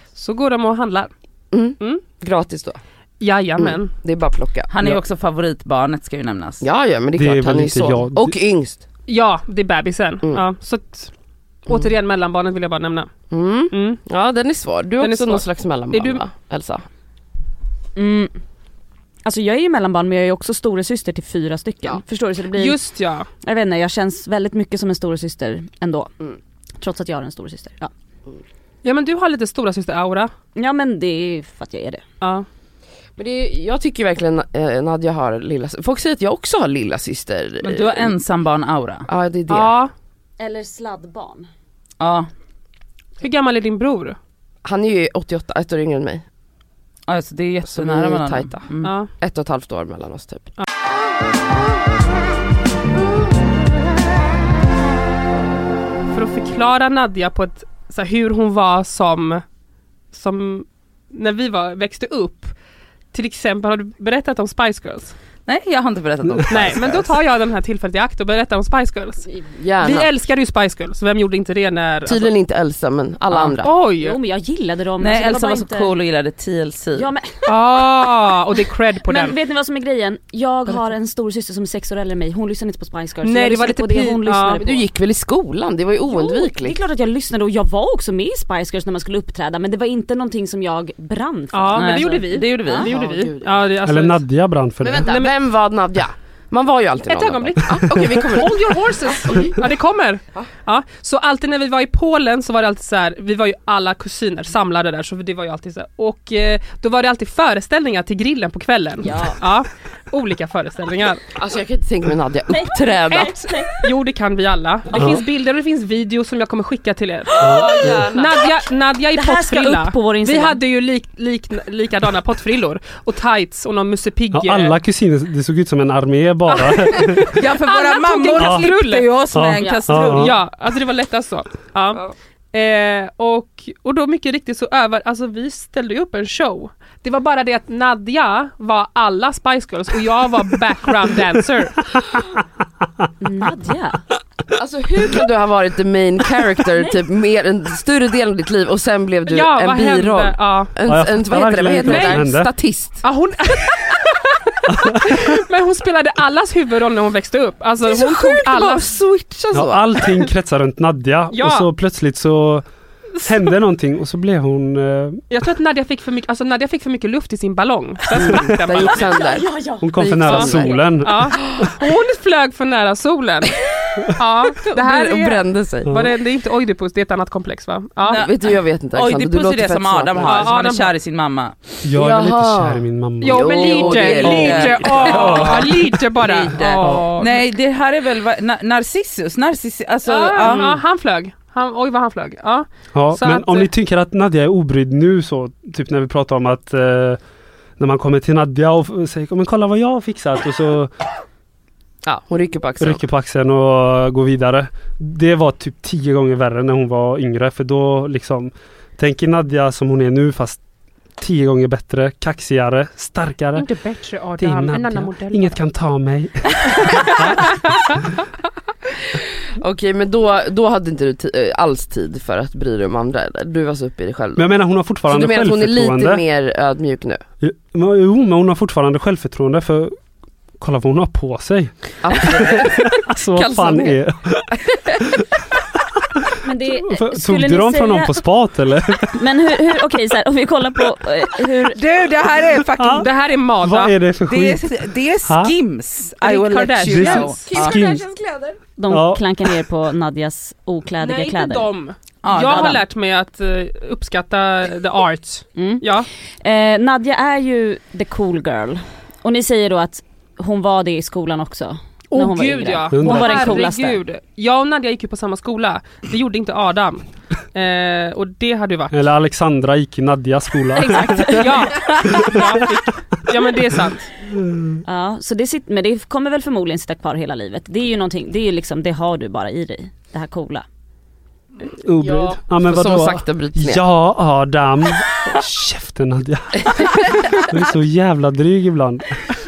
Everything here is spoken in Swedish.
så går de och handlar. Mm. Mm. gratis då? Jajamän. Mm. Det är bara att plocka. Han är ju Ja. också favoritbarnet ska ju nämnas. Ja, ja men det är Det är klart, väl han är ju inte så. jag. Och yngst. Ja, det är bebisen. Mm. Ja, så att, återigen mellanbarnet vill jag bara nämna. Mm. Mm. Ja den är svår. Du är Den är också svår. någon slags mellanbarn Är du- va? Elsa? Mm. Alltså jag är ju mellanbarn men jag är ju också storasyster till fyra stycken. Ja. Förstår du? Så det blir, Just ja. jag vet inte, jag känns väldigt mycket som en storasyster ändå. Mm. Trots att jag är en storasyster. Ja. Ja men du har lite stora syster aura ja men det är ju för att jag är det. Ja. Men det är, jag tycker verkligen eh, Nadja har lilla Folk säger att jag också har lilla syster. Men du har ensambarn-aura. Ja det är det. ja. Eller sladdbarn. Ja, Hur gammal är din bror? Han är ju 88, ett år yngre än mig. alltså det är Så vi är jättenära mellan dem. tajta. Mm. Ja. Ett och ett halvt år mellan oss typ. För att förklara Nadja på ett, så här, hur hon var som, som när vi var, växte upp. Till exempel, har du berättat om Spice Girls? Nej jag har inte berättat om Nej, men då tar jag den här tillfället i akt och berättar om Spice Girls. Vi Gärna. älskade ju Spice Girls, vem gjorde inte det när... alltså- Tydligen inte Elsa men alla Ja. andra. Oj! Jo men jag gillade dem. Nej Alltså, det Elsa bara var så inte- cool och gillade TLC. Ja, men Ah, och det är cred på men den. vet ni vad som är grejen? Jag har en stor syster som är sex år äldre än mig, hon lyssnade inte på Spice Girls. Nej, jag det lyssnade var lite på det pin- hon ja, lyssnade men på. Du gick väl i skolan? Det var ju Jo, det är oundvikligt. klart att jag lyssnade och jag var också med i Spice Girls när man skulle uppträda men det var inte någonting som jag brann för. Ja, men Nej, det gjorde alltså, vi. det gjorde vi. Det gjorde Ja, vi. gud, Ja, det, är alltså, Eller Nadja brann för Men det. vänta, vem var Nadja? Man var ju alltid Ett någon av ögonblick. dem. Ja, Okej vi kommer Hold your horses! Mm. Ja det kommer! Ja, så alltid när vi var i Polen så var det alltid så här, vi var ju alla kusiner samlade där så det var ju alltid så här. och eh, då var det alltid föreställningar till grillen på kvällen. Ja. olika föreställningar. Alltså jag kan inte tänka mig Nadja Nej. uppträda. Ett, nej. Jo det kan vi alla. Det Ja. finns bilder och det finns videos som jag kommer skicka till er. gärna. Nadja, Nadja i Det här ska pottfrilla. upp på vår vi Instagram. hade ju lik, lik, likadana pottfrillor och tights och någon Musse Pigg. Ja, alla kusiner, det såg ut som en armé bara. Ja för Alla våra tog en mammor kastrull. klippte ju oss Ja. med en Ja. kastrull. Ja. Ja, alltså det var lättast så. Ja. Eh, och, och då mycket riktigt så övar, alltså vi ställde ju upp en show. Det var bara det att Nadja var alla Spice Girls och jag var background dancer. Nadja. Alltså hur kan du ha varit the main character typ mer, en större del av ditt liv och sen blev du ja, en vad hände? biroll? Ja. En, Ja, jag en, fattar vad heter det? Vad verkligen heter inte vad som det? hände. Statist. Ja, hon, Men hon spelade allas huvudroll när hon växte upp. Alltså, Det är så hon tog sjukt att bara allas... switcha så. Ja, allting kretsar runt Nadja Ja. och så plötsligt så hände någonting och så blev hon... Eh, Jag tror att Nadja fick för mycket, alltså, Nadja fick för mycket luft i sin ballong. Sen sprack den Den bara. gick sönder. hon kom Det för gick nära sönder. solen. Ja. Hon flög för nära solen. Ja, det här och är... brände sig. Var det, det är inte Oidipus, det är ett annat komplex va? Ja. Nej. Vet du, jag vet inte Oj, Alexander. det Du är låter det fett som Adam smart. har, Ja, som han är Adam kär i sin mamma. Jag är lite Jaha. kär i min mamma. Jo men Jo, det lite, är det. lite, åh, lite bara. Lite. Åh. Nej det här är väl va- na- Narcissus, Narcissus, alltså Ja, ja. ja, han flög. Han, oj vad han flög. Ja. Ja, Så men att- om ni tycker att Nadja är obrydd nu så, typ när vi pratar om att eh, när man kommer till Nadja och f- säger men kolla vad jag har fixat och så Ja, hon rycker på axeln. rycker på axeln och går vidare. Det var typ tio gånger värre när hon var yngre för då liksom Tänk er Nadja som hon är nu fast tio gånger bättre, kaxigare, starkare. Inte bättre Det är Adam, en annan Nadja. modell. Inget kan ta mig. Okej men då, då hade inte du ti- eh, alls tid för att bry dig om andra eller? Du var så uppe i dig själv. Men jag menar hon har så du fortfarande menar att hon är lite självförtroende. mer ödmjuk nu? Jo, men- Jo men hon har fortfarande självförtroende för kolla vad hon har på sig. Absolut. Alltså vad fan Kalsonger. är Men det, För, tog skulle du ni dem från säga- någon på spat eller? Men hur, hur okej så här, om vi kollar på eh, hur, Du det här är fucking, Det här är Vad Mada. är det för det, skit? är, det är Ha? Skims, I Rick will let you Kardashian. know. Kim Kardashians kläder. de Ja. klankar ner på Nadjas oklädiga Nej inte kläder. dem. Ja, Jag har Adam. lärt mig att eh, uppskatta the arts. Mm. Ja. Eh, Nadja är ju the cool girl. Och ni säger då att hon var det i skolan också. när hon Åh var gud yngre. ja. Hon Åh, var den coolaste. herregud. Jag och Nadja gick ju på samma skola. Det gjorde inte Adam. Eh, och det hade ju varit... Eller Alexandra gick i Nadjas skola. Exakt. Ja. Jag fick- ja men det är sant. Ja, så det sit, men det kommer väl förmodligen sitta kvar hela livet. Det är ju någonting, det är ju liksom, det har du bara i dig. Det här coola. Obrydd. Ja, Ja, men Som vadå? sakta bryts ner. Ja Adam. Käften Nadja. Du är så jävla dryg ibland.